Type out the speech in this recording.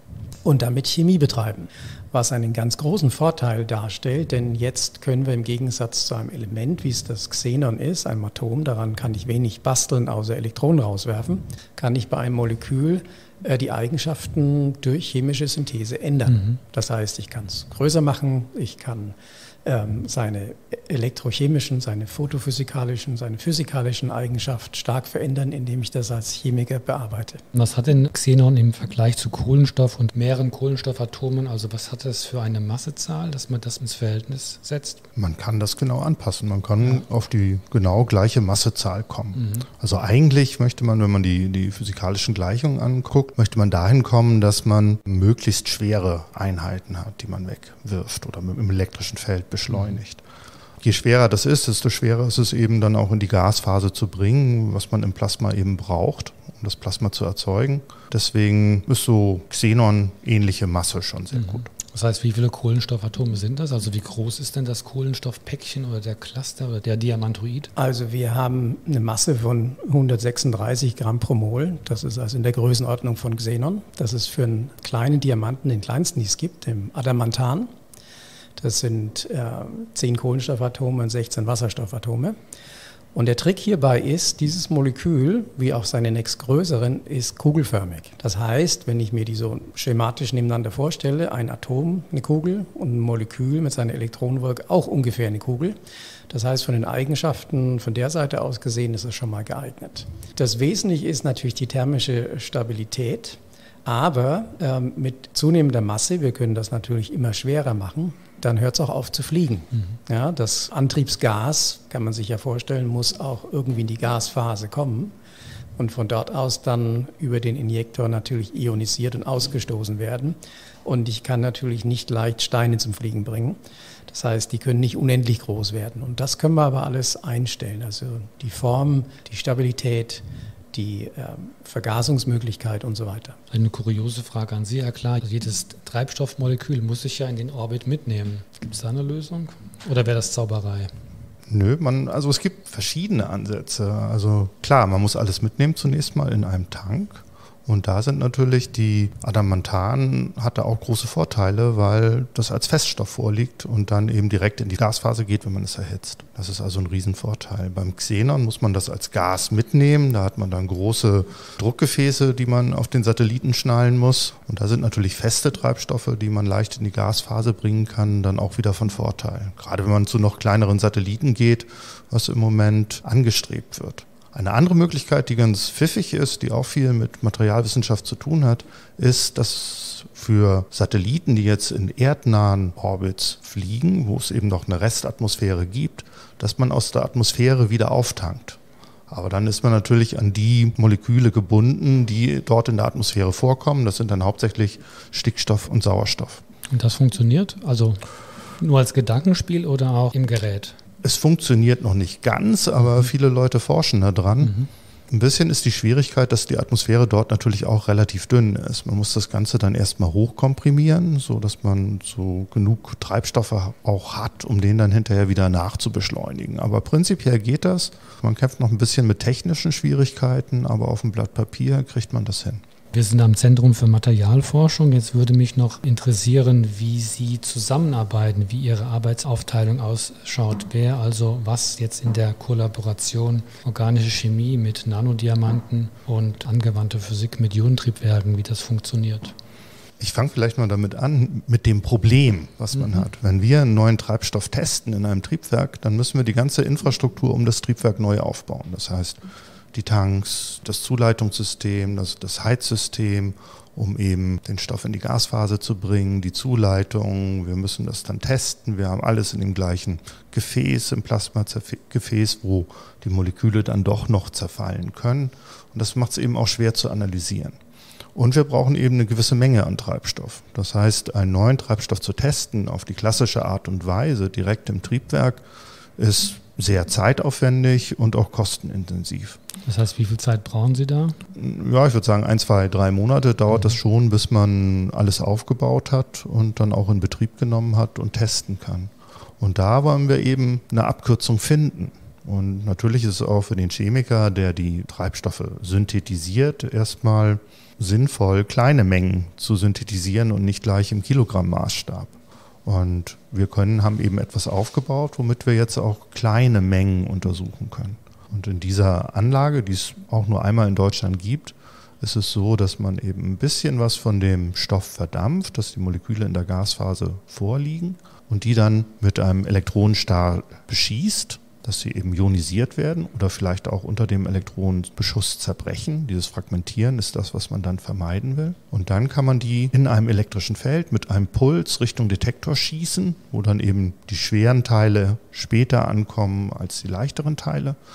und damit Chemie betreiben, was einen ganz großen Vorteil darstellt, denn jetzt können wir im Gegensatz zu einem Element, wie es das Xenon ist, einem Atom, daran kann ich wenig basteln, außer Elektronen rauswerfen, kann ich bei einem Molekül äh, die Eigenschaften durch chemische Synthese ändern. Mhm. Das heißt, ich kann es größer machen, ich kann ähm, seine elektrochemischen, seine photophysikalischen, seine physikalischen Eigenschaften stark verändern, indem ich das als Chemiker bearbeite. Was hat denn Xenon im Vergleich zu Kohlenstoff und mehreren Kohlenstoffatomen? Also was hat das für eine Massezahl, dass man das ins Verhältnis setzt? Man kann das genau anpassen. Man kann ja. auf die genau gleiche Massezahl kommen. Mhm. Also eigentlich möchte man, wenn man die, die physikalischen Gleichungen anguckt, möchte man dahin kommen, dass man möglichst schwere Einheiten hat, die man wegwirft oder im elektrischen Feld beschleunigt. Je schwerer das ist, desto schwerer ist es eben dann auch in die Gasphase zu bringen, was man im Plasma eben braucht, um das Plasma zu erzeugen. Deswegen ist so Xenon-ähnliche Masse schon sehr mhm. gut. Das heißt, wie viele Kohlenstoffatome sind das? Also wie groß ist denn das Kohlenstoffpäckchen oder der Cluster oder der Diamantoid? Also wir haben eine Masse von 136 Gramm pro Mol. Das ist also in der Größenordnung von Xenon. Das ist für einen kleinen Diamanten den kleinsten, den es gibt, dem Adamantan. Das sind äh, 10 Kohlenstoffatome und 16 Wasserstoffatome. Und der Trick hierbei ist, dieses Molekül, wie auch seine nächstgrößeren, ist kugelförmig. Das heißt, wenn ich mir die so schematisch nebeneinander vorstelle, ein Atom eine Kugel und ein Molekül mit seiner Elektronenwolke auch ungefähr eine Kugel. Das heißt, von den Eigenschaften von der Seite aus gesehen ist es schon mal geeignet. Das Wesentliche ist natürlich die thermische Stabilität. Aber ähm, mit zunehmender Masse, wir können das natürlich immer schwerer machen, dann hört es auch auf zu fliegen. Mhm. Ja, das Antriebsgas, kann man sich ja vorstellen, muss auch irgendwie in die Gasphase kommen und von dort aus dann über den Injektor natürlich ionisiert und ausgestoßen werden. Und ich kann natürlich nicht leicht Steine zum Fliegen bringen. Das heißt, die können nicht unendlich groß werden. Und das können wir aber alles einstellen. Also die Form, die Stabilität, die äh, Vergasungsmöglichkeit und so weiter. Eine kuriose Frage an Sie, Herr Klar. Jedes Treibstoffmolekül muss sich ja in den Orbit mitnehmen. Gibt es da eine Lösung? Oder wäre das Zauberei? Nö, man, also es gibt verschiedene Ansätze. Also klar, man muss alles mitnehmen zunächst mal in einem Tank. Und da sind natürlich die Adamantan hatte auch große Vorteile, weil das als Feststoff vorliegt und dann eben direkt in die Gasphase geht, wenn man es erhitzt. Das ist also ein Riesenvorteil. Beim Xenon muss man das als Gas mitnehmen. Da hat man dann große Druckgefäße, die man auf den Satelliten schnallen muss. Und da sind natürlich feste Treibstoffe, die man leicht in die Gasphase bringen kann, dann auch wieder von Vorteil. Gerade wenn man zu noch kleineren Satelliten geht, was im Moment angestrebt wird. Eine andere Möglichkeit, die ganz pfiffig ist, die auch viel mit Materialwissenschaft zu tun hat, ist, dass für Satelliten, die jetzt in erdnahen Orbits fliegen, wo es eben noch eine Restatmosphäre gibt, dass man aus der Atmosphäre wieder auftankt. Aber dann ist man natürlich an die Moleküle gebunden, die dort in der Atmosphäre vorkommen. Das sind dann hauptsächlich Stickstoff und Sauerstoff. Und das funktioniert? Also nur als Gedankenspiel oder auch im Gerät? Es funktioniert noch nicht ganz, aber mhm. viele Leute forschen daran. Mhm. Ein bisschen ist die Schwierigkeit, dass die Atmosphäre dort natürlich auch relativ dünn ist. Man muss das Ganze dann erstmal hochkomprimieren, so dass man so genug Treibstoffe auch hat, um den dann hinterher wieder nachzubeschleunigen. Aber prinzipiell geht das. Man kämpft noch ein bisschen mit technischen Schwierigkeiten, aber auf dem Blatt Papier kriegt man das hin. Wir sind am Zentrum für Materialforschung. Jetzt würde mich noch interessieren, wie Sie zusammenarbeiten, wie Ihre Arbeitsaufteilung ausschaut. Wer also was jetzt in der Kollaboration organische Chemie mit Nanodiamanten und angewandte Physik mit Ionentriebwerken, wie das funktioniert. Ich fange vielleicht mal damit an, mit dem Problem, was man mhm. hat. Wenn wir einen neuen Treibstoff testen in einem Triebwerk, dann müssen wir die ganze Infrastruktur um das Triebwerk neu aufbauen. Das heißt, die Tanks, das Zuleitungssystem, das, das Heizsystem, um eben den Stoff in die Gasphase zu bringen, die Zuleitung. Wir müssen das dann testen. Wir haben alles in dem gleichen Gefäß, im Plasmagefäß, wo die Moleküle dann doch noch zerfallen können. Und das macht es eben auch schwer zu analysieren. Und wir brauchen eben eine gewisse Menge an Treibstoff. Das heißt, einen neuen Treibstoff zu testen auf die klassische Art und Weise direkt im Triebwerk ist sehr zeitaufwendig und auch kostenintensiv. Das heißt, wie viel Zeit brauchen Sie da? Ja, ich würde sagen, ein, zwei, drei Monate dauert mhm. das schon, bis man alles aufgebaut hat und dann auch in Betrieb genommen hat und testen kann. Und da wollen wir eben eine Abkürzung finden. Und natürlich ist es auch für den Chemiker, der die Treibstoffe synthetisiert, erstmal sinnvoll, kleine Mengen zu synthetisieren und nicht gleich im Kilogrammmaßstab. Und wir können, haben eben etwas aufgebaut, womit wir jetzt auch kleine Mengen untersuchen können. Und in dieser Anlage, die es auch nur einmal in Deutschland gibt, ist es so, dass man eben ein bisschen was von dem Stoff verdampft, dass die Moleküle in der Gasphase vorliegen und die dann mit einem Elektronenstahl beschießt dass sie eben ionisiert werden oder vielleicht auch unter dem Elektronenbeschuss zerbrechen. Dieses Fragmentieren ist das, was man dann vermeiden will. Und dann kann man die in einem elektrischen Feld mit einem Puls Richtung Detektor schießen, wo dann eben die schweren Teile später ankommen als die leichteren Teile.